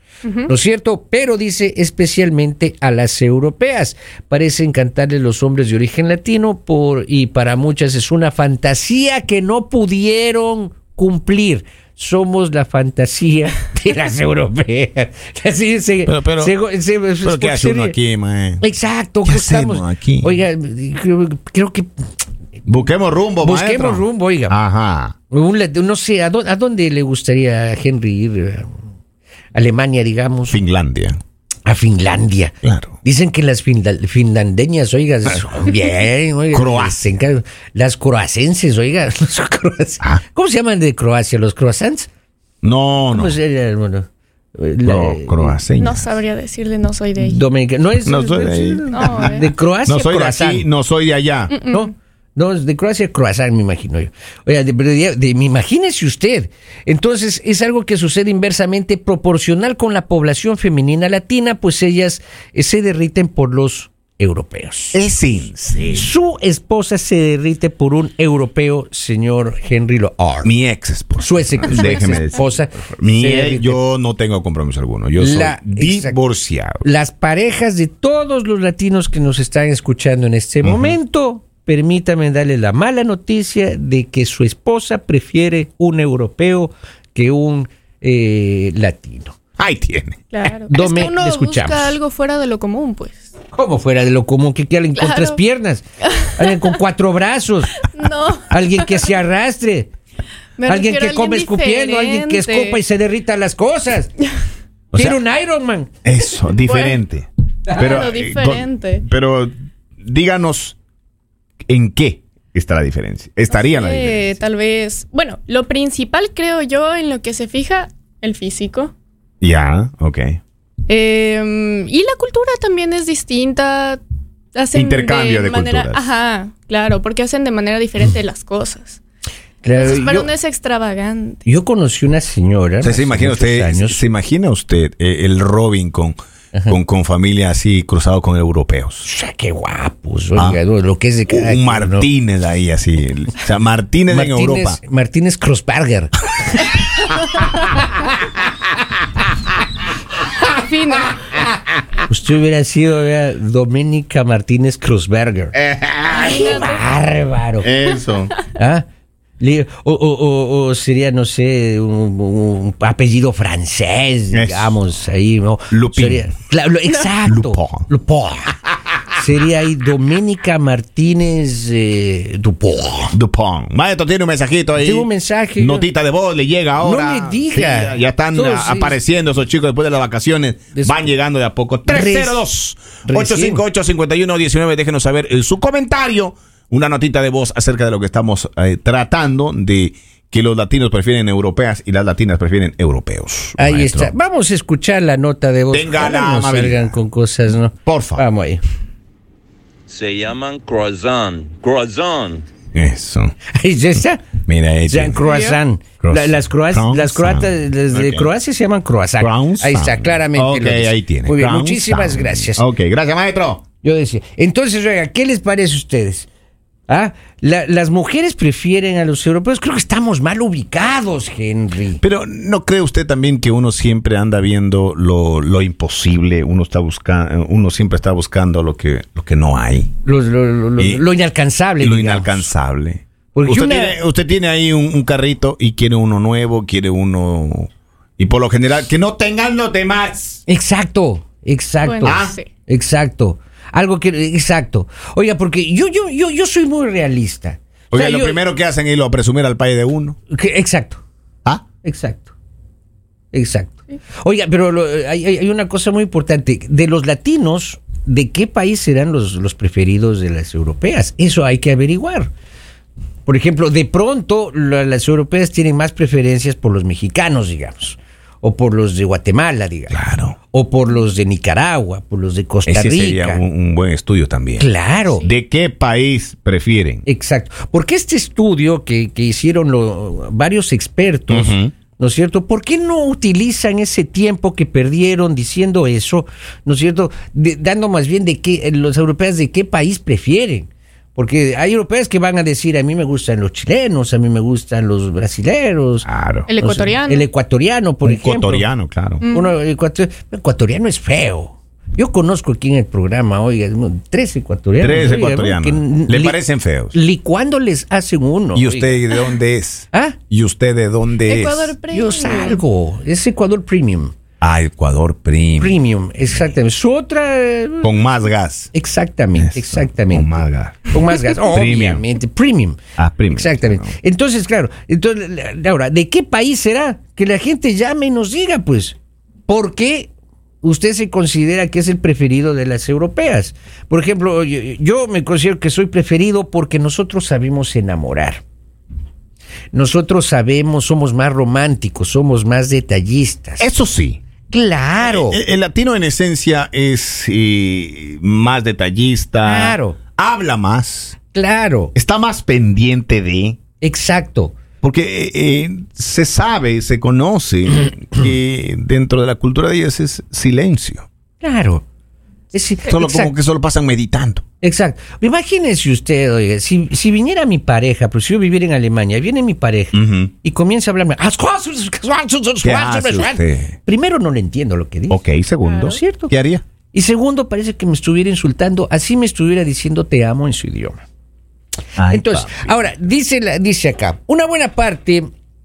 ¿No es cierto? Pero dice especialmente a las europeas. Parece encantarles los hombres de origen latino por, y para muchas es una fantasía que no pudieron cumplir. Somos la fantasía de las europeas. Así se- Pero- pero- se- se- Pero ¿qué hace uno sería- aquí, mae? Exacto, ¿Qué ¿qué hacemos estamos aquí? Oiga, creo, creo que Busquemos rumbo, busquemos Oh, maestro. Ah. rumbo, oiga. Ajá. Un lat- no sé, ¿a dó- a dónde, le gustaría a Henry ir? A Alemania, digamos, Finlandia. a Finlandia. Claro. Dicen que las finla- finlandeñas, oiga, Ah. son bien, oiga. Croacia. les encargo. Las croacenses, oiga. los croacenses. Ah. ¿Cómo se llaman de Croacia? ¿Los croissants? No, no. ¿Cómo se llama, hermano? La- No, croaceña. No sabría decirle, no soy de ahí. Dominica- No es No soy de ahí. No, eh. de Croacia. No soy de croissant. aquí, no soy de allá. ¿no? No, de Croacia, croissant, me imagino yo. Oiga, de, pero de- de- me imagínese usted. Entonces, es algo que sucede inversamente proporcional con la población femenina latina, pues ellas eh, se derriten por los europeos. Es en Eh, Su esposa se derrite por un europeo, señor Henry Loar. Mi ex esposa. Su ex, su ex Déjeme esposa. Mi se ex- derrite. yo no tengo compromiso alguno. Yo soy La- divorciado. Las parejas de todos los latinos que nos están escuchando en este momento, permítame darle la mala noticia de que su esposa prefiere un europeo que un eh, latino. Ahí tiene. Claro. Dome, es que uno te escuchamos. busca algo fuera de lo común, pues. Como fuera de lo común que que alguien con Claro. tres piernas, alguien con cuatro brazos, No. alguien que se arrastre, me Ah, alguien refiero que a come escupiendo, alguien que diferente. escupa y se derrita las cosas. O sea- Tiene un Iron Man. Eso, diferente. Claro, eh, diferente. con- pero díganos en qué está la diferencia. Estaría la Eh, diferencia. tal vez. Bueno, lo principal creo yo en lo que se fija el físico. Ya, ok. Eh, y la cultura también es distinta. Hacen Intercambio de manera, culturas. Ajá, claro, porque hacen de manera diferente las cosas. Claro, Entonces, para Mm. Eh, yo, uno es extravagante. yo conocí una señora. O sea, se hace imagina muchos usted, años. se imagina usted eh, el Robin con, con, con familia así cruzado con O europeos. sea, qué guapos, oiga, Ah. lo lo que es de cada Un quien, ¿no? Martínez ahí así. el- O sea, Martínez, Martínez, en Europa. Martínez Crossberger. Sí, no. Usted hubiera sido vea, Doménica Martínez Kruzberger. ¡Qué bárbaro! Eh. Eso. ¿Ah? Le- O, o- o- o sería, no sé, un, un apellido francés, digamos, ahí, ¿no? Lupin. Sería- Cla- lo- exacto. Lupin. Lupin. Sería ahí Doménica Martínez eh, Dupont. Dupont. Maestro, tiene un mensajito ahí. Tengo un mensaje. Notita de voz, le llega No ahora. le diga. ya- ya están Todos, ah, sí. apareciendo esos chicos después de las vacaciones. Des- Van llegando de a poco. 302 858 5119 Déjenos saber eh, su comentario. Una notita de voz acerca de lo que estamos eh, tratando de que los latinos prefieren europeas y las latinas prefieren europeos. Ahí maestro. está. Vamos a escuchar la nota de voz. Tenga la Ojalá no amabilidad. salgan con cosas, ¿no? Por favor. Vamos ahí. Se llaman croissant. Croissant. Eso. Ahí ya está. Mira, ahí Jean tiene. Croissant. Croissant. La- las, croas- Croissant. las croatas las de Ok. Croacia se llaman croissant. Croissant. Ahí está, claramente. Ok, lo dice. ahí tiene. Muy bien, Croissant. muchísimas gracias. Ok, gracias, maestro. Yo decía, entonces, oiga, ¿qué les parece a ustedes? ¿Ah? La- las mujeres prefieren a los europeos. Creo que estamos mal ubicados, Henry. Pero ¿no cree usted también que uno siempre anda viendo lo, lo imposible? Uno está buscando, uno siempre está buscando lo que, lo que no hay, Lo, lo- lo- lo- Y- lo inalcanzable. lo digamos. inalcanzable. Porque Usted, una- tiene, usted tiene ahí un, un carrito y quiere uno nuevo, quiere uno y por lo general que no tengan los demás. Exacto, exacto. Bueno, Ah. sí. Exacto. Algo que exacto. Oiga, porque yo yo yo yo soy muy realista. O Oiga, sea, lo yo- primero que hacen es lo a presumir al país de uno. que- exacto. Ah, Exacto. Exacto. Oiga, pero lo- hay, hay- hay una cosa muy importante. De los latinos, ¿de qué país serán los, los preferidos de las europeas? Eso hay que averiguar. Por ejemplo, de pronto la- las europeas tienen más preferencias por los mexicanos, digamos, o por los de Guatemala, digamos, claro. o por los de Nicaragua, por los de Costa Ese Rica. sería un, un buen estudio también. Claro. ¿De qué país prefieren? Exacto. Porque este estudio que, que hicieron lo- varios expertos, Ujú. ¿no es cierto? ¿Por qué no utilizan ese tiempo que perdieron diciendo eso, ¿no es cierto? De- dando más bien de qué, eh, los europeos de qué país prefieren. Porque hay europeos que van a decir, a mí me gustan los chilenos, a mí me gustan los brasileros. Claro. El no sé, ecuatoriano. el ecuatoriano, por Ah. un ejemplo. Mm. ecuatoriano, claro. Uno ecuator- ecuatoriano es feo. Yo conozco aquí en el programa, oiga, no, tres ecuatorianos. Tres oiga, ecuatorianos. que Le li- parecen feos. Licuando les hacen uno. ¿Y oiga. usted de dónde es? ¿Ah? ¿Y usted de dónde Ecuador es? Premium. Yo salgo. Es Ecuador Premium. Ah, Ecuador Prim. Premium, exactamente. Su otra. eh, Con más gas. Exactamente, Eso, exactamente. Con más gas. Con más gas. Premium. Obviamente. Premium. Ah, premium. Exactamente. No. Entonces, claro. Entonces, la- la- ahora, ¿de qué país será? Que la gente llame y nos diga, pues. ¿Por qué usted se considera que es el preferido de las europeas? Por ejemplo, yo, yo me considero que soy preferido porque nosotros sabemos enamorar. Nosotros sabemos, somos más románticos, somos más detallistas. Eso sí. claro. El, el latino en esencia es eh, más detallista. Claro. Habla más. Claro. Está más pendiente de. Exacto. Porque eh, eh, se sabe, se conoce que dentro de la cultura de ellos es silencio. Claro. Es, Solo exacto, como que solo pasan meditando. exacto. Imagínese usted, oiga, si, si viniera mi pareja, pero si yo viviera en Alemania, viene mi pareja Ujú. y comienza a hablarme. ¿Qué hace usted? Primero no le entiendo lo que dice. Ok, segundo. Claro, cierto. ¿Qué haría? Y segundo, parece que me estuviera insultando, así me estuviera diciendo te amo en su idioma. Entonces, ahora, dice, la- dice acá, una buena parte,